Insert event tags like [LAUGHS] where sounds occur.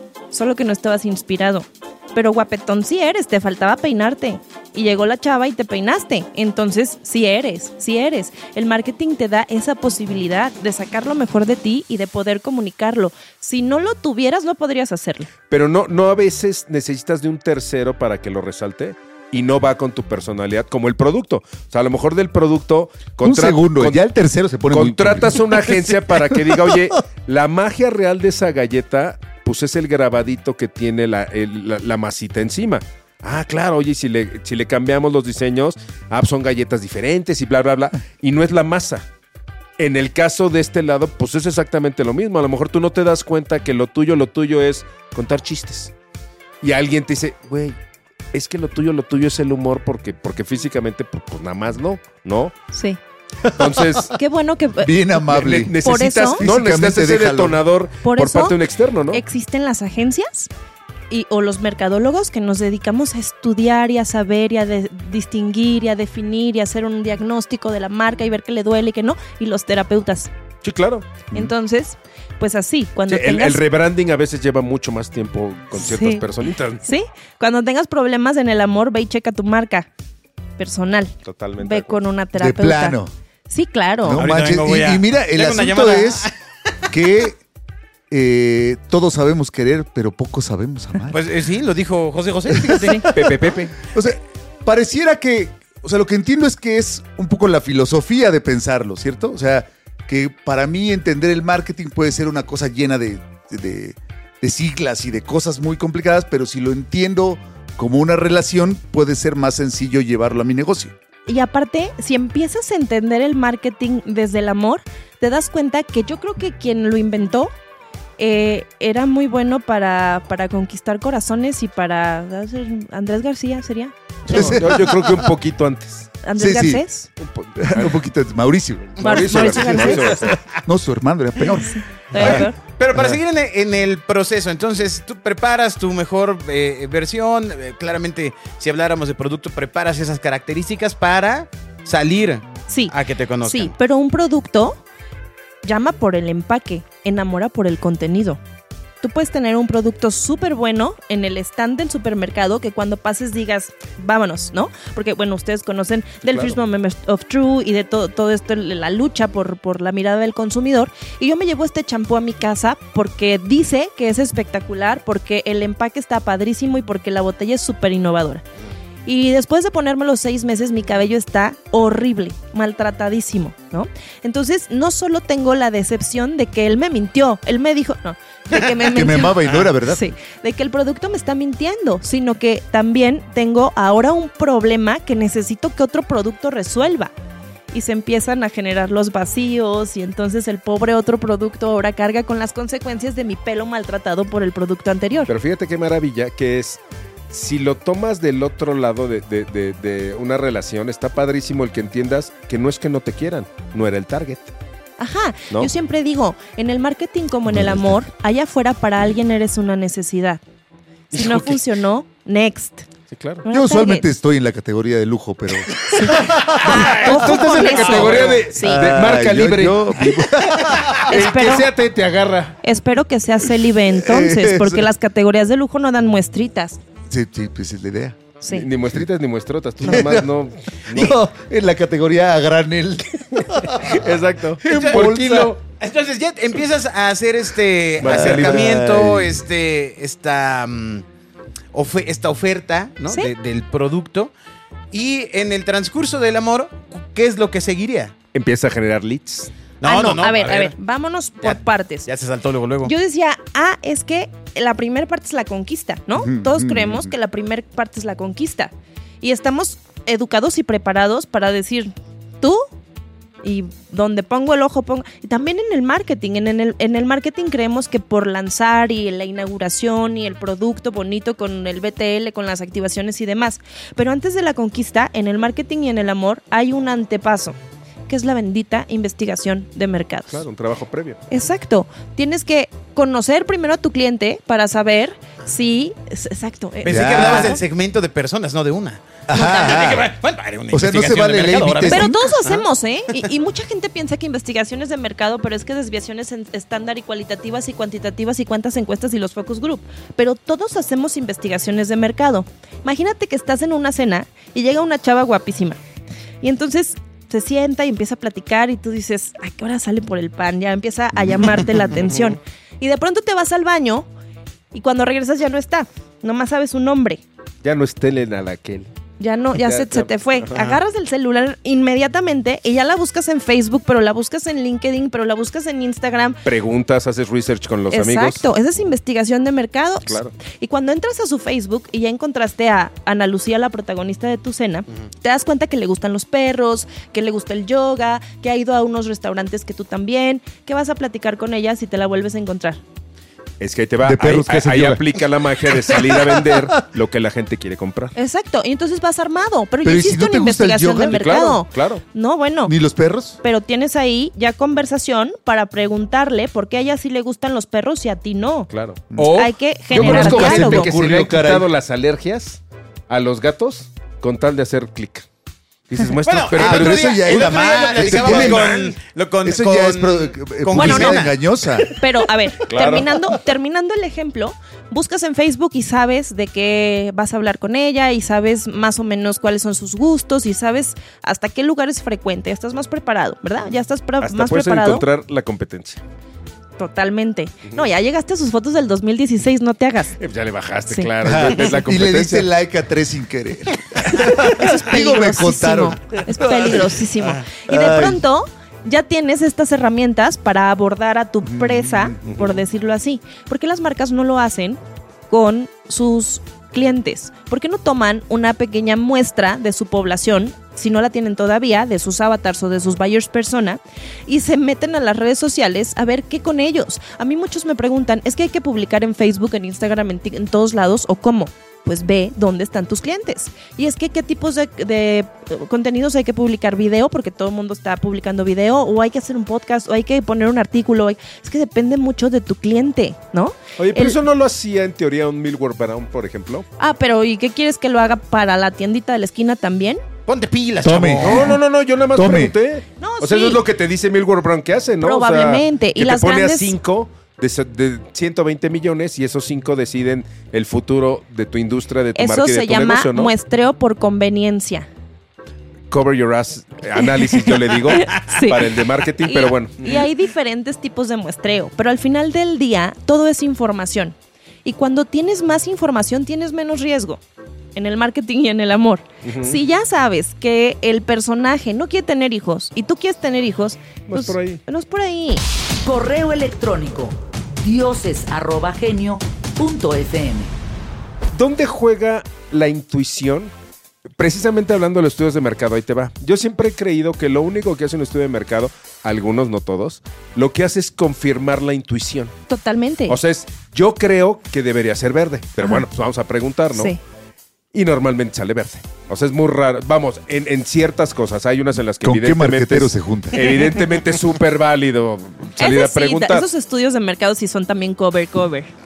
solo que no estabas inspirado. Pero guapetón sí eres, te faltaba peinarte. Y llegó la chava y te peinaste. Entonces sí eres, sí eres. El marketing te da esa posibilidad de sacar lo mejor de ti y de poder comunicarlo. Si no lo tuvieras, no podrías hacerlo. Pero no, no a veces necesitas de un tercero para que lo resalte y no va con tu personalidad como el producto. O sea, a lo mejor del producto Un contra- segundo, con- ya el tercero se pone muy- contratas a una agencia para que [LAUGHS] diga, oye, la magia real de esa galleta, pues es el grabadito que tiene la, el- la- la masita encima. Ah, claro, oye, y si le, si le cambiamos los diseños, ah, son galletas diferentes y bla, bla, bla. Y no es la masa. En el caso de este lado, pues es exactamente lo mismo. A lo mejor tú no te das cuenta que lo tuyo, lo tuyo es contar chistes. Y alguien te dice, güey, es que lo tuyo, lo tuyo es el humor porque, porque físicamente, pues, pues nada más no, ¿no? Sí. Entonces, Qué bueno que... Bien amable. ne- necesitas, eso- no, necesitas Físicamente ese déjalo. detonador Por por, eso- parte de un externo, ¿no? existen las agencias y, o los mercadólogos que nos dedicamos a estudiar y a saber y a de- distinguir y a definir y a hacer un diagnóstico de la marca y ver qué le duele y qué no, y los terapeutas. sí, claro. Entonces, pues así, cuando Sí, el, tengas... el rebranding a veces lleva mucho más tiempo con ciertas Sí. personitas. sí, cuando tengas problemas en el amor, ve y checa tu marca personal. Totalmente. de Ve acuerdo. con una De terapeuta. plano. Sí, claro. No Ahorita manches. vengo, Y- voy Y, a- mira, el Tengo una asunto llamada. [LAUGHS] es que eh, todos sabemos querer, pero poco sabemos amar. Pues eh, sí, lo dijo José José, fíjate. Pepe, [LAUGHS] Pepe. O sea, pareciera que. O sea, lo que entiendo es que es un poco la filosofía de pensarlo, ¿cierto? O sea, que para mí entender el marketing puede ser una cosa llena de, de- de siglas y de cosas muy complicadas, pero si lo entiendo como una relación, puede ser más sencillo llevarlo a mi negocio. [LAUGHS] Y aparte, si empiezas a entender el marketing desde el amor, te das cuenta que yo creo que quien lo inventó eh, era muy bueno para, para conquistar corazones y para... Andrés García sería. No, yo, yo creo que un poquito antes. Andrés Sí, sí. Garcés. Un po- un poquito, Mauricio. Mar- Mauricio Garcés. No, su hermano era peor. Todavía Ay. peor. Pero para seguir en el, en el proceso, entonces tú preparas tu mejor eh, versión, eh, claramente si habláramos de producto, preparas esas características para salir Sí, a que te conozcan. sí, pero un producto llama por el empaque, enamora por el contenido. Tú puedes tener un producto súper bueno en el stand del supermercado que cuando pases digas, vámonos, ¿no? Porque, bueno, ustedes conocen del Claro. First Moment of True y de todo, todo esto, la lucha por, por la mirada del consumidor. Y yo me llevo este champú a mi casa porque dice que es espectacular, porque el empaque está padrísimo y porque la botella es súper innovadora. Y después de ponérmelo seis meses, mi cabello está horrible, maltratadísimo, ¿no? Entonces, no solo tengo la decepción de que él me mintió, él me dijo, no, de que [LAUGHS] me Que mintió. me amaba y no era verdad. Ah, Sí, de que el producto me está mintiendo, sino que también tengo ahora un problema que necesito que otro producto resuelva. Y se empiezan a generar los vacíos y entonces el pobre otro producto ahora carga con las consecuencias de mi pelo maltratado por el producto anterior. Pero fíjate qué maravilla que es. Si lo tomas del otro lado de, de- de- de una relación, está padrísimo el que entiendas que no es que no te quieran, no era el target. Ajá, ¿No? yo siempre digo, en el marketing como en el amor, allá afuera para alguien eres una necesidad. Si no Híjole. funcionó, next. Sí, claro. No Yo era usualmente target. estoy en la categoría de lujo, pero. Ojo Tú estás con Ah, en la eso. categoría de, Sí. de marca Ah, yo- libre. [LAUGHS] yo- el que Espero- sea te, te agarra. Espero que sea célibe [LAUGHS] entonces, porque las categorías de lujo no dan muestritas. sí, sí, pues es la idea. Sí. Ni, ni muestritas ni muestrotas. Tú nomás [LAUGHS] no. no. Yo, en la categoría a granel. Exacto. En Por bolsa. kilo. Entonces ya empiezas a hacer este Vale. acercamiento, Ay. este, esta, mm, ofe- esta oferta ¿no? Sí. De- del producto. Y en el transcurso del amor, cu- ¿qué es lo que seguiría? Empieza a generar leads. Ah, no, A ver, a ver, vámonos por Ya- partes. Ya se saltó luego, luego. Yo decía, ah, es que la primera parte es la conquista, ¿no? Ujú, Todos ujú, creemos ujú. que la primera parte es la conquista. Y estamos educados y preparados para decir, tú y donde pongo el ojo, pongo... Y también en el marketing, en, en el, en el marketing creemos que por lanzar y la inauguración y el producto bonito con el BTL, con las activaciones y demás. Pero antes de la conquista, en el marketing y en el amor hay un antepaso, que es la bendita investigación de mercados. Claro, un trabajo previo. Exacto. Tienes que conocer primero a tu cliente para saber si. es- Exacto. eh, Pensé Ya. que hablabas del segmento de personas, no de una. Ajá. O sea, no se vale ley ni test. Pero todos lo hacemos, ¿eh? Y, y mucha gente piensa que investigaciones de mercado, pero es que desviaciones en- estándar y cualitativas y cuantitativas y cuántas encuestas y los focus group. Pero todos hacemos investigaciones de mercado. Imagínate que estás en una cena y llega una chava guapísima. Y entonces se sienta y empieza a platicar y tú dices, ¿a qué hora sale por el pan? Ya empieza a llamarte la atención. Y de pronto te vas al baño y cuando regresas ya no está. Nomás sabes su nombre. Ya no es Telena la aquel. Ya no, ya, Ya, se, ya. se te fue. Agarras el celular inmediatamente y ya la buscas en Facebook, pero la buscas en LinkedIn, pero la buscas en Instagram. Preguntas, haces research con los Exacto, amigos. esa es investigación de mercado. Claro. Y cuando entras a su Facebook y ya encontraste a Ana Lucía, la protagonista de tu cena, te das cuenta que le gustan los perros, que le gusta el yoga, que ha ido a unos restaurantes que tú también, que vas a platicar con ella si te la vuelves a encontrar. Es que ahí te va. De perros ahí que se ahí llevan. aplica la magia de salir a [LAUGHS] vender lo que la gente quiere comprar. Exacto, y entonces vas armado, pero, Pero ya ¿y si hiciste no una te gusta el investigación yoga? de Sí, mercado. Claro, claro. No, bueno. ¿Ni los perros? pero tienes ahí ya conversación para preguntarle por qué a ella sí le gustan los perros y a ti no. Claro. O Hay que Oh, yo generar conozco gente diálogo. que se le han quitado las alergias a los gatos con tal de hacer clic. Dices, muestra, Bueno, pero, el pero otro eso día- ya el es otro día lo mal, eso ya platicábamos es con, mal. lo- con- Eso con- ya es pro- eh, con publicidad Jimena. engañosa. [LAUGHS] Pero a ver, [LAUGHS] Claro. terminando, terminando el ejemplo, buscas en Facebook y sabes de qué vas a hablar con ella y sabes más o menos cuáles son sus gustos y sabes hasta qué lugar es frecuente. Estás más preparado, ¿verdad? Ya estás pre- Hasta más puedes preparado. encontrar la competencia. Totalmente. No, ya llegaste a sus fotos del 2016, no te hagas. Eh, Ya le bajaste, Sí. claro. ya ves la y le diste competencia. like a tres sin querer. Eso es Digo, me peligrosísimo. contaron. Es peligrosísimo. Y de Ay. pronto ya tienes estas herramientas para abordar a tu Mm, presa, por decirlo así. ¿Por qué las marcas no lo hacen con sus clientes? ¿Por qué no toman una pequeña muestra de su población, si no la tienen todavía, de sus avatars o de sus buyers persona, y se meten a las redes sociales a ver qué con ellos? A mí muchos me preguntan, ¿es que hay que publicar en Facebook, en Instagram, en, Tik- en todos lados o cómo? Pues ve dónde están tus clientes. Y es que qué tipos de, de, eh, contenidos hay que publicar video, porque todo el mundo está publicando video, o hay que hacer un podcast, o hay que poner un artículo. o hay- Es que depende mucho de tu cliente, ¿no? Oye, pero El- eso no lo hacía en teoría un Millward Brown, por ejemplo. Ah, pero ¿y qué quieres que lo haga para la tiendita de la esquina también? Ponte pilas, Tome. chavo. No, no, no, no, yo nada más Tome. pregunté. No, o sea, sí. eso es lo que te dice Milward Brown que hace, ¿no? O sea, Probablemente. Y que las te pone grandes- a 5 de, se- de 120 millones y esos 5 deciden el futuro de tu industria, de tu Eso marca y de se tu llama negocio, ¿no? muestreo por conveniencia. Cover your ass eh, análisis, yo le digo, [LAUGHS] Sí. para el de marketing, Y- pero bueno. Y hay diferentes tipos de muestreo, pero al final del día todo es información. Y cuando tienes más información tienes menos riesgo en el marketing y en el amor. Si ya sabes que el personaje no quiere tener hijos y tú quieres tener hijos, No es Pues por ahí. No es por ahí. Correo electrónico dioses@genio.fm. ¿Dónde juega la intuición? Precisamente hablando de los estudios de mercado, ahí te va. Yo siempre he creído que lo único que hace un estudio de mercado, algunos, no todos, lo que hace es confirmar la intuición. Totalmente. O sea, es, yo creo que debería ser verde, pero bueno, pues vamos a preguntar, ¿no? Sí. Y normalmente sale verde. O sea, es muy raro. Vamos, en, en ciertas cosas. Hay unas en las que ¿Con qué evidentemente marquetero es- se junta? Evidentemente es súper válido salir Ese a sí, preguntar. esos estudios de mercado sí son también cover, cover.